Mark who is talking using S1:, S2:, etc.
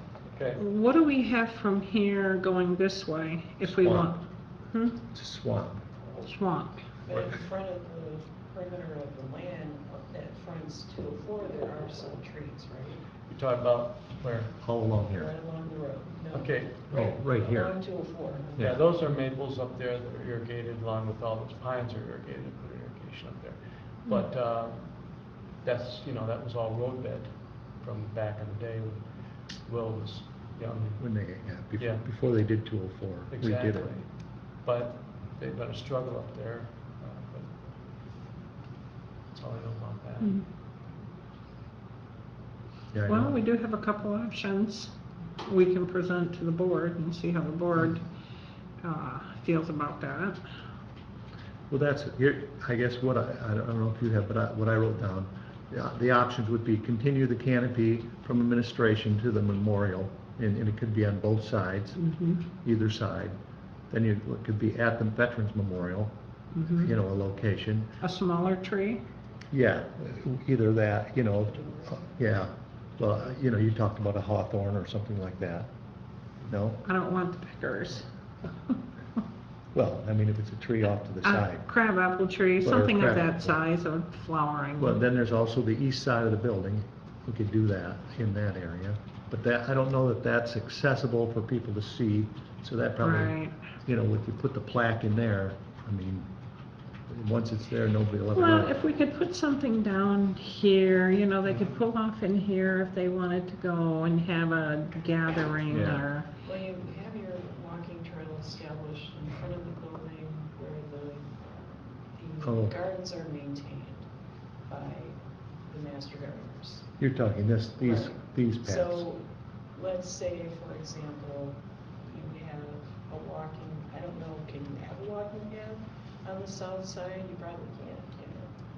S1: Okay,
S2: What do we have from here going this way if we want?
S3: Swamp.
S2: Hmm?
S3: It's a Swamp.
S2: Swamp.
S4: But in front of the perimeter of the land that fronts 204, there are some trees, right?
S1: you're talking about where?
S3: all along here.
S4: Right along the road. No.
S1: Okay.
S3: Oh, right here.
S4: Along 204.
S1: Yeah,
S3: Yeah.
S1: those are maples up there that are irrigated along with all those pines are irrigated, put irrigation up
S3: Mm-hmm.
S1: there. But, uh, that's, you know, that was all roadbed from back in the day when Will was young.
S3: When they, yeah,
S1: Yeah.
S3: before, before they did two oh four, we did
S1: Exactly.
S3: it.
S1: But they've got a struggle up there. uh, but That's all I know about
S3: Mm.
S1: that.
S2: Mhm.
S3: Yeah, I
S2: Well,
S3: know.
S2: we do have a couple options we can present to the board and see how the board uh, feels about that.
S3: Well, that's, here, I guess what I, I don't I don't know if you have, but I, what I wrote down, the, the options would be continue the canopy from administration to the memorial, and, and it could be on both sides,
S2: Mhm,
S3: either side. Then you, it could be at the Veterans Memorial,
S2: mhm.
S3: you know, a location.
S2: A smaller tree?
S3: Yeah, either that, you know, yeah, well, you know, you talked about a hawthorn or something like that. No?
S2: I don't want the pickers.
S3: Well, I mean, if it's a tree off to the
S2: A
S3: side.
S2: crabapple Uh, tree,
S3: Or
S2: something of
S3: crabapple.
S2: that size of flowering.
S3: Well, then there's also the east side of the building. We could do that in that area. But that, I don't know that that's accessible for people to see, so that probably,
S2: Right.
S3: you know, if you put the plaque in there, I mean, once it's there, nobody will ever.
S2: Well,
S3: know.
S2: if we could put something down here, you know, they could pull off in here if they wanted to go and have a gathering
S3: Yeah.
S2: or,
S4: Well, you have your walking trail established in front of the building where the,
S3: Oh.
S4: the gardens are maintained by the master gardeners.
S3: You're talking this, these,
S4: Right.
S3: these paths.
S4: So, let's say, for example, you have a walking, I don't know, can you have a walking path on the south side? You probably can't, can you?